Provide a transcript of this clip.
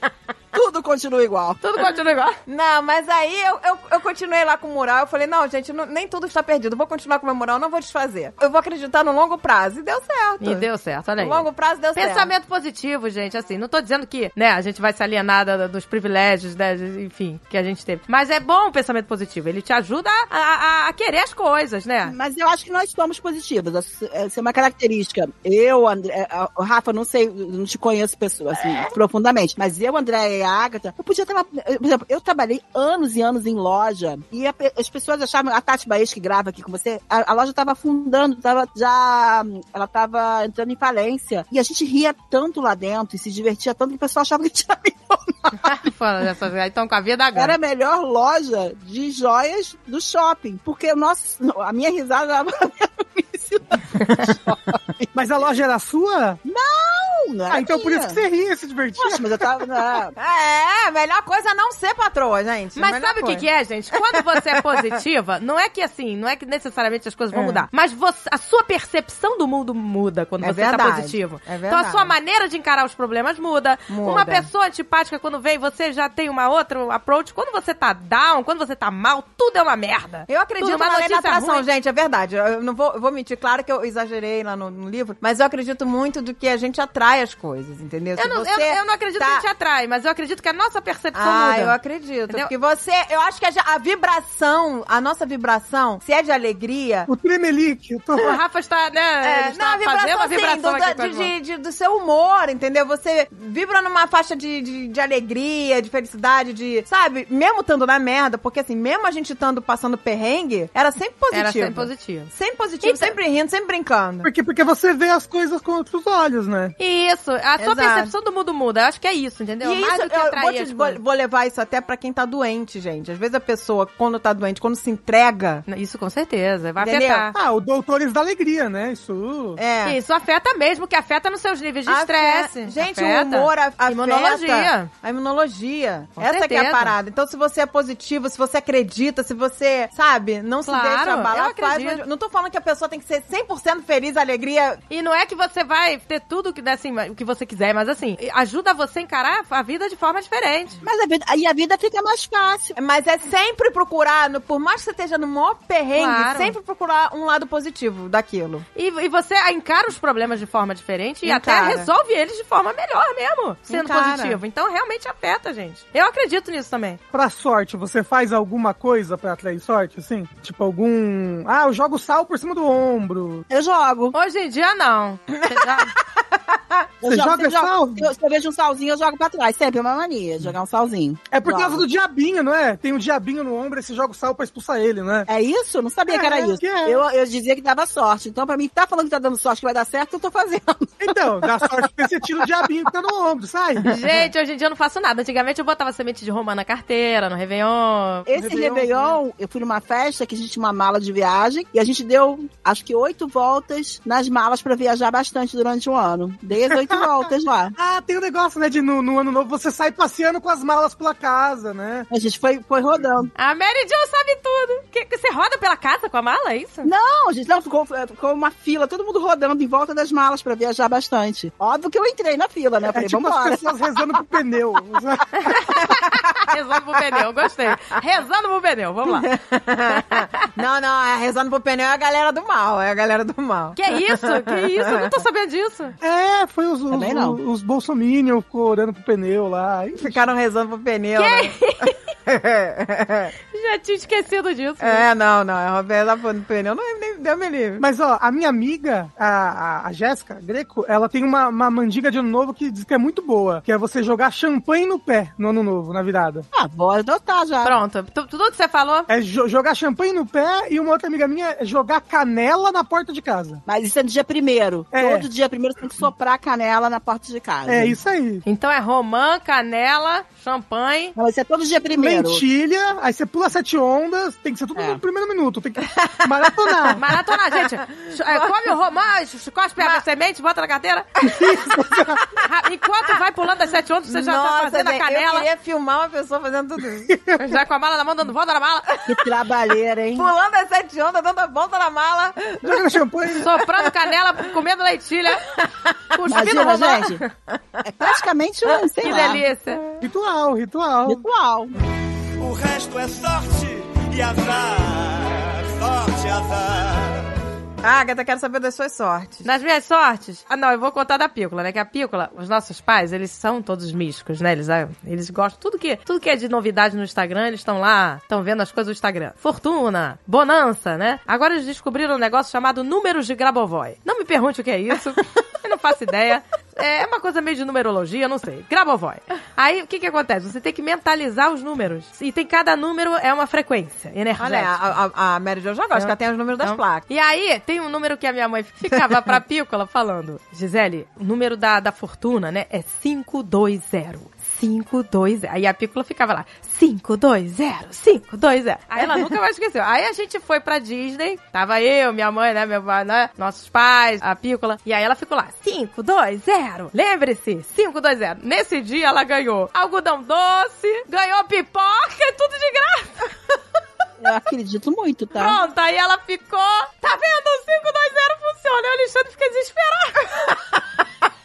Tudo continua igual. Tudo continua igual. Não, mas aí eu, eu, eu continuei lá com o mural. Eu falei, não, gente, não- nem tudo está perdido. Eu Vou continuar com o meu mural, não vou desfazer. Eu vou acreditar no longo prazo. E deu certo. E deu certo, olha aí. No longo prazo deu certo. Pensamento positivo, gente, assim, não tô dizendo que, né, a gente vai se alienar da- da- dos privilégios, né, de- enfim, que a gente teve. Mas é bom o pensamento positivo, ele te ajuda a, a- a querer as coisas, né? Mas eu acho que nós somos positivas. Essa essa é uma característica. Eu, André, a- a- Rafa, não sei, não te conheço pessoa, assim, profundamente. Mas eu, André e a Agatha, eu podia trabalhar. Por exemplo, eu trabalhei anos e anos em loja. E a pe- as pessoas achavam, a Tati Baez que grava aqui com você, a, a loja tava afundando, tava já. Ela tava entrando em falência. E a gente ria tanto lá dentro e se divertia tanto que o pessoal achava que tinha Falando dessas- aí estão com a vida era ganha. a melhor loja de joias do shopping. Porque o nosso, a minha risada era Mas a loja era sua? não era Ah, então por minha. isso que você ria, se divertia. Poxa, mas eu tava na... É, a melhor coisa é não ser patroa, gente. Mas sabe o que, que é, gente? Quando você é positiva, não é que assim, não é que necessariamente as coisas vão mudar. Mas você- a sua percepção do mundo muda quando É. É você tá verdade. positivo. É então a verdade. sua maneira de encarar os problemas muda. Muda. Uma pessoa antipática, quando vem, você já tem uma outra approach. Quando você tá down, quando você tá mal, tudo é uma merda. Eu acredito Tudo, uma na lei da notícia atração, ruim. gente, é verdade. Eu não vou, eu vou mentir, claro que eu exagerei lá no, no livro, mas eu acredito muito do que a gente atrai atrai as coisas, entendeu? Se Eu não, eu- você eu não acredito tá- que a gente atrai, mas eu acredito que a nossa percepção Ah, eu muda. acredito. Entendeu? Porque você, eu acho que a, a vibração, a nossa vibração, se é de alegria. O Tremelique, eu tô... O Rafa está, É, né? ele está fazendo a vibração assim, do, aqui com do- as mãos. de- de- do seu humor, entendeu? Você vibra numa faixa de, de, de alegria, de felicidade, de. Sabe? Mesmo estando na merda, porque assim, mesmo a gente estando passando perrengue, era sempre positivo. Era sempre positivo. Sempre positivo, Então- sempre rindo, sempre brincando. Porque, porque você vê as coisas com outros olhos, né? Isso, a sua Exato. percepção do mundo muda. Eu acho que é isso, entendeu? E Mais isso, do que eu atrair vou, te- as vou- coisas. vou levar isso até pra quem tá doente, gente. Às vezes a pessoa, quando tá doente, quando se entrega, Isso com certeza, vai Entendeu? afetar. Ah, o Doutores da Alegria, né? Isso. é. Isso afeta mesmo, que afeta nos seus níveis de Afe- estresse. Gente, Afeta. o humor a- afeta. Imunologia. A imunologia. Com Essa que é a certeza. parada. Então, se você é positivo, se você acredita, se você, sabe, não Claro, se deixa abalar, eu faz. acredito. onde- Não tô falando que a pessoa tem que ser 100% feliz, alegria. E não é que você vai ter tudo que, assim, o que você quiser, mas assim, ajuda você a encarar a vida de forma diferente. Mas a vida, aí a vida fica mais fácil. Mas é sempre procurar, no- por mais que você esteja no maior perrengue, Claro. sempre procurar um lado positivo daquilo. E, e você encara os problemas de forma diferente e Encara. até resolve eles de forma melhor mesmo, sendo Encara. positivo. Então realmente afeta, gente. Eu acredito nisso também. Pra sorte, você faz alguma coisa pra atrair sorte, assim? Tipo algum... Ah, eu jogo sal por cima do ombro. Eu jogo. Hoje em dia, não. Você já- Eu Você jogo, joga eu jogo. sal? Se eu, se eu vejo um salzinho, eu jogo pra trás. Sempre é uma mania, jogar um salzinho. É por Jogo. causa do diabinho, não é? Tem um diabinho no ombro e você joga o sal pra expulsar ele, né? É isso? Eu Não sabia que era É, isso. que é. Eu, eu dizia que dava sorte. Então, pra mim, tá falando que tá dando sorte, que vai dar certo, eu tô fazendo. Então, dá sorte porque você tira o diabinho que tá no ombro, sai. Gente, hoje em dia eu não faço nada. Antigamente eu botava semente de romã na carteira, no Réveillon. Esse Réveillon, né? Réveillon, eu fui numa festa que a gente tinha uma mala de viagem e a gente deu, acho que, oito voltas nas malas pra viajar bastante durante um ano. Dei as oito voltas lá. Ah, tem um negócio, né, de no, no ano novo você sai passeando com as malas pela casa, né? A gente foi, foi rodando. A Mary Jo sabe tudo. Que, que você roda pela casa com a mala, é isso? Não, gente, não, ficou, ficou uma fila, todo mundo rodando em volta das malas pra viajar bastante. Óbvio que eu entrei na fila, né? Eu É falei, tipo as vambora. pessoas rezando pro pneu. Rezando pro pneu, gostei. Rezando pro pneu, vamos lá. não, não, é rezando pro pneu é a galera do mal, é a galera do mal. Que isso? Que isso? Eu não tô sabendo disso. É, foi os, os, Também não. os bolsominion ficou orando pro pneu lá. Ih, Ficaram rezando pro pneu, né? Já tinha esquecido disso. É, não, não. É Roberta falando pneu, não é nem deu me livre. Mas ó, a minha amiga, a, a- a Jéssica Greco, ela tem uma, uma mandiga de ano novo que diz que é muito boa, que é você jogar champanhe no pé no ano novo, na virada. Ah, vou adotar já. Pronto, tu- tudo que você falou. É jo- jogar champanhe no pé e uma outra amiga minha é jogar canela na porta de casa. Mas isso é no dia primeiro. É. Todo dia primeiro você tem que soprar a canela na porta de casa. É isso aí. Então é romã, canela, champanhe. Não, isso é todo dia primeiro. Lentilha, aí você pula sete ondas, tem que ser tudo É. no primeiro minuto, tem que maratonar. Maratona, gente. Ch- é, Come o romã, ch- cospe a semente, bota na carteira. Ah, Enquanto vai pulando as sete ondas, você já tá fazendo a gente, canela. né, Eu queria filmar uma pessoa fazendo tudo isso. Já com a mala na mão, dando volta na mala. Que trabalheira, hein? Pulando as sete ondas, dando a volta na mala. Joga champanhe. Soprando canela, comendo leitilha. Cuspindo Imagina, né? romã. gente. É praticamente um, sei Que lá, é delícia. Ritual, ritual. ritual. O resto é sorte e azar, sorte, azar. Ah, Agatha, quero saber das suas sortes. Nas minhas sortes? Ah, não, eu vou contar da pícola, né? Que a pícola, os nossos pais, eles são todos místicos, né? Eles, ah, eles gostam tudo que tudo que é de novidade no Instagram, eles estão lá, estão vendo as coisas do Instagram. Fortuna, bonança, né? Agora eles descobriram um negócio chamado números de Grabovoi. Não me pergunte o que é isso. eu não faço ideia. É uma coisa meio de numerologia, eu não sei. Grabovoi. Aí, o que que acontece? Você tem que mentalizar os números. E tem cada número é uma frequência energética. Olha, a, a, a Mary Jo já gosta, que ela tem os números das Então, placas. E aí, tem um número que a minha mãe ficava pra pícola falando. Gisele, o número da, da fortuna, né, é 520. 520. Aí a pícola ficava lá, 520, 520. Aí ela nunca mais esqueceu. Aí a gente foi pra Disney, tava eu, minha mãe, né, meu pai, né, nossos pais, a pícola. E aí ela ficou lá, 520. Lembre-se, 520. Nesse dia ela ganhou algodão doce, ganhou pipoca, é tudo de graça. Eu acredito muito, tá? Pronto, aí ela ficou. Tá vendo? O 520 funciona. E o Alexandre fica desesperado.